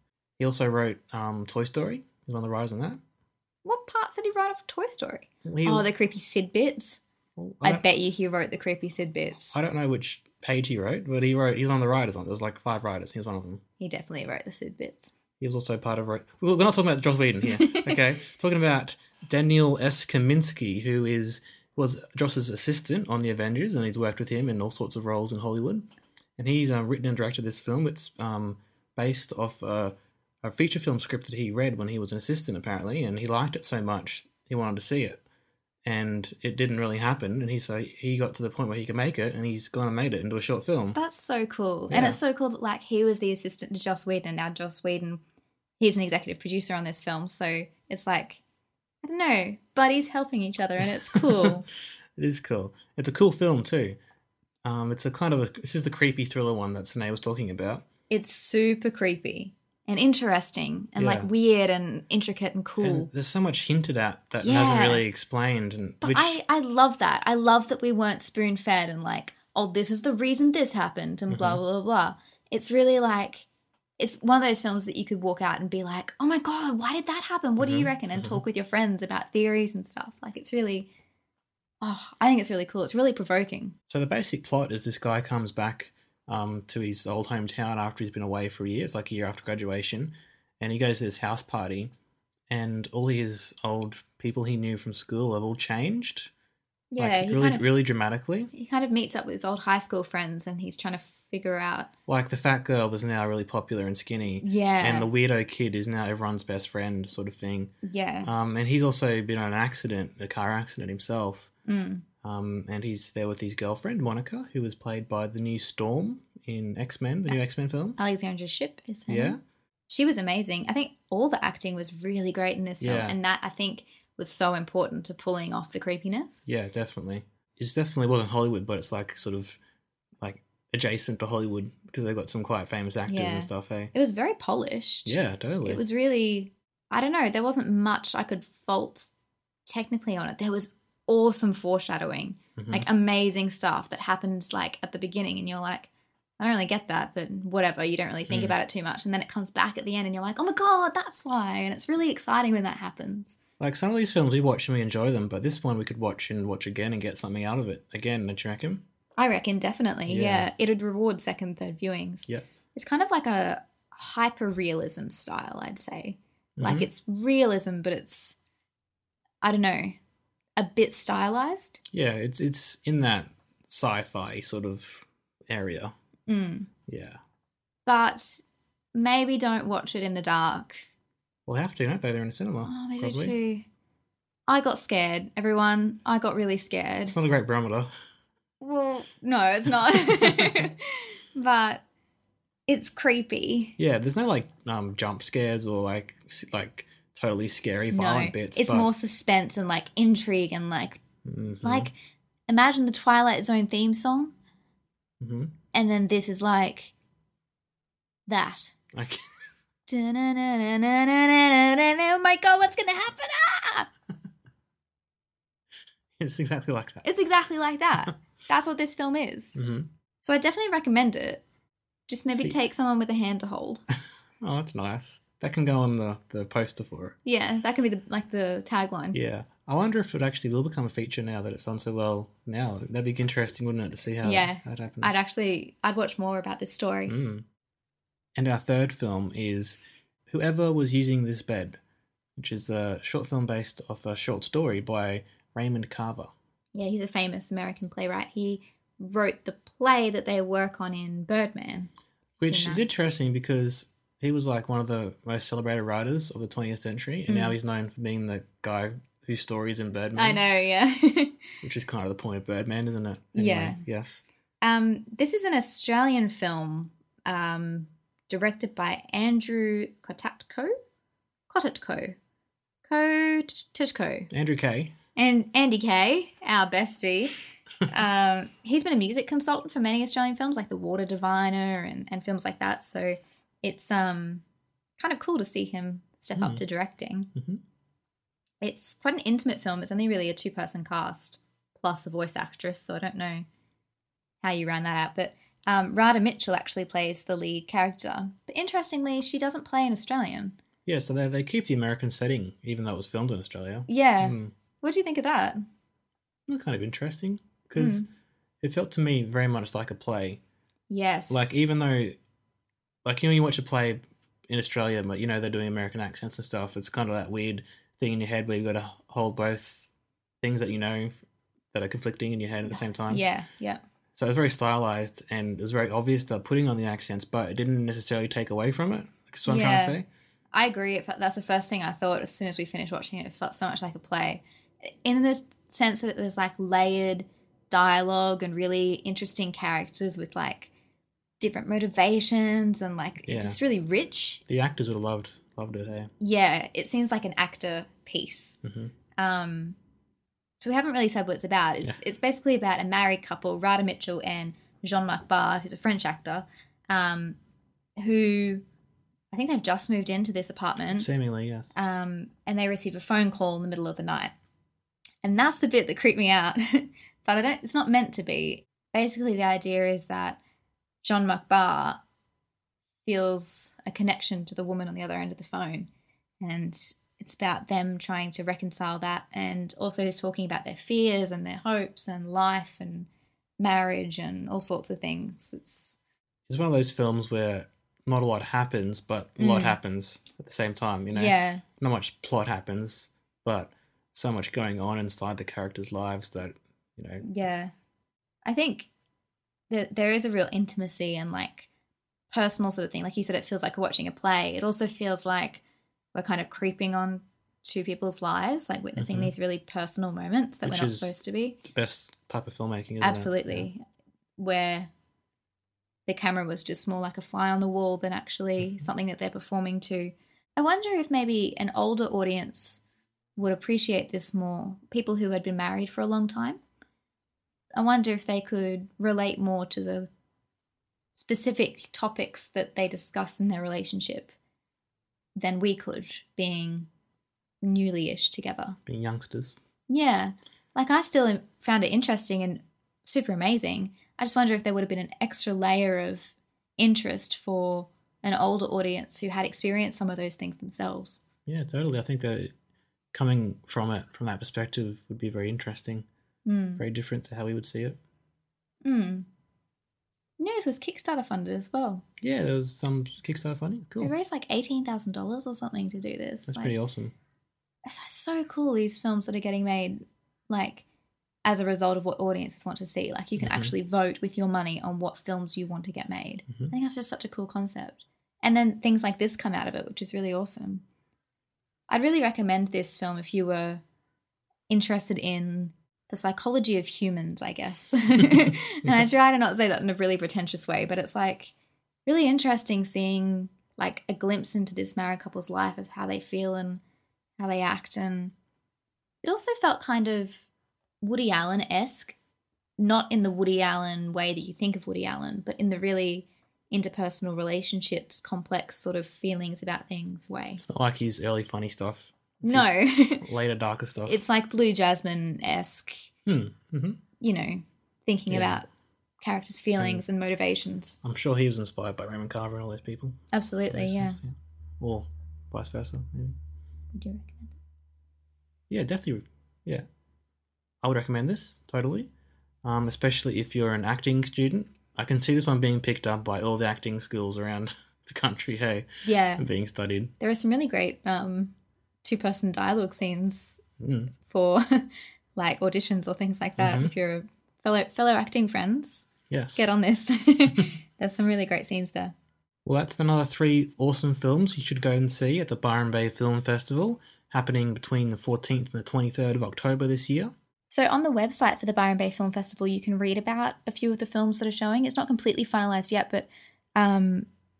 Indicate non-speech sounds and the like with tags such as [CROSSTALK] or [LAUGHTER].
He also wrote um, Toy Story. He's on the rise on that. What parts did he write of Toy Story? He- oh, the creepy Sid bits. well, I, I, don't, bet you he wrote the creepy Sid bits. I don't know which page he wrote, but he wrote. He's on the writers on. There's like five writers. He was one of them. He definitely wrote the Sid bits. He was also part of. We're we're not talking about Joss Whedon here, okay? talking about Daniel S. Kaminsky, who is was Joss's assistant on the Avengers, and he's worked with him in all sorts of roles in Hollywood. And he's uh, written and directed this film. It's um, based off uh, a feature film script that he read when he was an assistant, apparently, and he liked it so much he wanted to see it. And it didn't really happen, and he so he got to the point where he could make it, and he's gone and made it into a short film. That's so cool. And Yeah. it's so cool that like he was the assistant to Joss Whedon and now Joss Whedon he's an executive producer on this film, so it's like I don't know, buddies helping each other and [LAUGHS] it's cool. It is cool. It's a cool film too. Um, it's a kind of a, this is the creepy thriller one that Sine was talking about. it's super creepy and interesting and like Yeah. weird and intricate and cool. And there's so much hinted at that Yeah. hasn't really explained, and but which I, I love that. I love that we weren't spoon fed and like, oh, this is the reason this happened and blah, Mhm. blah, blah, blah. It's really like, it's one of those films that you could walk out and be like, oh my God, why did that happen? What do you Mhm, reckon? And mhm. talk with your friends about theories and stuff. Like, it's really, oh, I think it's really cool. It's really provoking. so the basic plot is this guy comes back um, to his old hometown after he's been away for a year. It's like a year after graduation, and he goes to this house party, and all his old people he knew from school have all changed, Yeah, like he, really, kind of, really dramatically. he kind of meets up with his old high school friends and he's trying to figure out, Like the fat girl that's now really popular and skinny, yeah, and the weirdo kid is now everyone's best friend, sort of thing. yeah, Um, and he's also been on an accident, a car accident himself. mm, Um, and he's there with his girlfriend Monica, who was played by the new Storm in X Men, the new X Men film. Alexandra's ship is her Yeah, name. she was amazing. I think all the acting was really great in this film, Yeah. and that I think was so important to pulling off the creepiness. yeah, definitely. It's definitely wasn't Hollywood, but it's like sort of like adjacent to Hollywood because they've got some quite famous actors Yeah. and stuff. Hey, It was very polished. yeah, totally. it was really. I don't know. There wasn't much I could fault technically on it. There was awesome foreshadowing, Mhm. like amazing stuff that happens like at the beginning, and you're like. I don't really get that, but whatever. You don't really think Mm. about it too much. And then it comes back at the end, and you're like, oh my God, that's why. And it's really exciting when that happens. like some of these films we watch and we enjoy them, but this one we could watch and watch again and get something out of it again. Don't you reckon? I reckon definitely, yeah. Yeah. It'd reward second, third viewings. Yeah. It's kind of like a hyper realism style, I'd say. Like Mhm. it's realism, but it's I don't know, a bit stylized. Yeah, it's it's in that sci-fi sort of area. Mm. Yeah. But maybe don't watch it in the dark. Well, they have to, don't they? They're in a cinema. Oh, they probably. do too. I got scared, everyone. I got really scared. It's not a great barometer. Well, no, it's [LAUGHS] not. [LAUGHS] but it's creepy. Yeah, there's no like um, jump scares or like s- like totally scary violent bits. It's but- more suspense and like intrigue and like Mhm, like imagine the Twilight Zone theme song mhm. and then this is like that. [LAUGHS] like Oh my god, what's gonna happen? Ah! it's exactly like that. It's exactly like that. That's what this film is. Mhm. So I definitely recommend it. Just maybe See- take someone with a hand to hold. Oh, that's nice. That can go on the, the poster for it. Yeah, that could be the like the tagline. Yeah. I wonder if it actually will become a feature now that it's done so well now. That'd be interesting, wouldn't it, to see how Yeah. that happens. I'd actually I'd watch more about this story. Mm. And our third film is Whoever Was Using This Bed, which is a short film based off a short story by Raymond Carver. Yeah, he's a famous American playwright. He wrote the play that they work on in Birdman. Which Seen is that. interesting because he was like one of the most celebrated writers of the 20th century, and now Mm. he's known for being the guy whose stories in Birdman. I know, yeah. [LAUGHS] Which is kind of the point of Birdman, isn't it? Yeah. Yes. um, this is an Australian film um, directed by Andrew Kotatko. Kotatko. Kotatko. Andrew Kay. And Andy Kay, our bestie. um, he's been a music consultant for many Australian films like The Water Diviner and, and films like that. So it's um, kind of cool to see him step up Mm. to directing. Mhm. It's quite an intimate film. It's only really a two person cast plus a voice actress. So I don't know how you ran that out. But um, Rada Mitchell actually plays the lead character. But interestingly, she doesn't play an Australian. Yeah, so they, they keep the American setting, even though it was filmed in Australia. Yeah. Mm. What do you think of that? That's kind of interesting because Mm. it felt to me very much like a play. Yes. Like even though, like you know, you watch a play in Australia, but you know they're doing American accents and stuff. It's kind of that weird thing in your head where you got to hold both things that you know that are conflicting in your head at the same time. Yeah, yeah. So it was very stylized and it was very obvious they're putting on the accents, but it didn't necessarily take away from it. That's what I'm trying to Yeah. say. I agree. It felt, that's the first thing I thought as soon as we finished watching it. It felt so much like a play, in the sense that there's like layered dialogue and really interesting characters with like different motivations and like Yeah. it's just really rich. The actors would have loved loved it. eh? Hey? Yeah, it seems like an actor piece. Mhm. Um, so we haven't really said what it's about. It's it's basically about a married couple, Rada Mitchell and Jean Marc Barr, who's a French actor, um, who I think they've just moved into this apartment Seemingly, yes. um, and they receive a phone call in the middle of the night. And that's the bit that creeped me out. [LAUGHS] but I don't, it's not meant to be. Basically, the idea is that John McBar feels a connection to the woman on the other end of the phone. And it's about them trying to reconcile that. And also, he's talking about their fears and their hopes and life and marriage and all sorts of things. It's, It's one of those films where not a lot happens, but a lot Mm. happens at the same time. You know, yeah, not much plot happens, but so much going on inside the characters' lives that you know. Yeah. I think that there is a real intimacy and like personal sort of thing. Like you said, it feels like we're watching a play. It also feels like we're kind of creeping on to people's lives, like witnessing Mhm. these really personal moments that Which we're not is supposed to be. The best type of filmmaking, isn't Absolutely. Where the camera was just more like a fly on the wall than actually something that they're performing to. I wonder if maybe an older audience would appreciate this more. People who had been married for a long time. I wonder if they could relate more to the specific topics that they discuss in their relationship than we could, being newly ish together. It? Being youngsters, Yeah. Like I still am- found it interesting and super amazing. I just wonder if there would have been an extra layer of interest for an older audience who had experienced some of those things themselves. yeah, totally. I think that coming from it from that perspective would be very interesting, Mm. very different to how we would see it. Mm. You know, this was Kickstarter funded as well. Yeah, there was some Kickstarter funding. Cool, They raised like $18,000 or something to do this. that's like, pretty awesome. It's just so cool, these films that are getting made, like, as a result of what audiences want to see. Like, you can Mhm. actually vote with your money on what films you want to get made. I Mhm. think that's just such a cool concept. And then things like this come out of it, which is really awesome. I'd really recommend this film if you were interested in the psychology of humans, I guess. [LAUGHS] and I try to not say that in a really pretentious way, but it's like really interesting seeing like a glimpse into this married couple's life of how they feel and how they act. And it also felt kind of Woody Allen esque, not in the Woody Allen way that you think of Woody Allen, but in the really interpersonal relationships, complex sort of feelings about things way. It's not like his early funny stuff. It's No, [LAUGHS] his later darker stuff. it's like Blue Jasmine esque, hmm. hmm you know, thinking Yeah. about characters' feelings and motivations. I'm sure he was inspired by Raymond Carver and all those people. Absolutely, Those yeah. things, Or vice versa, maybe. Would you recommend? Yeah, definitely. Yeah, I would recommend this totally, um, especially if you're an acting student. I can see this one being picked up by all the acting schools around [LAUGHS] the country. Hey, Yeah, and being studied. there are some really great um, two-person dialogue scenes Mm. for [LAUGHS] like auditions or things like that. If you're a fellow fellow acting friends, Yes. get on this. [LAUGHS] There's some really great scenes there. Well, that's another three awesome films you should go and see at the Byron Bay Film Festival, happening between the 14th and the 23rd of October this year. So on the website for the Byron Bay Film Festival, you can read about a few of the films that are showing. It's not completely finalized yet, but um,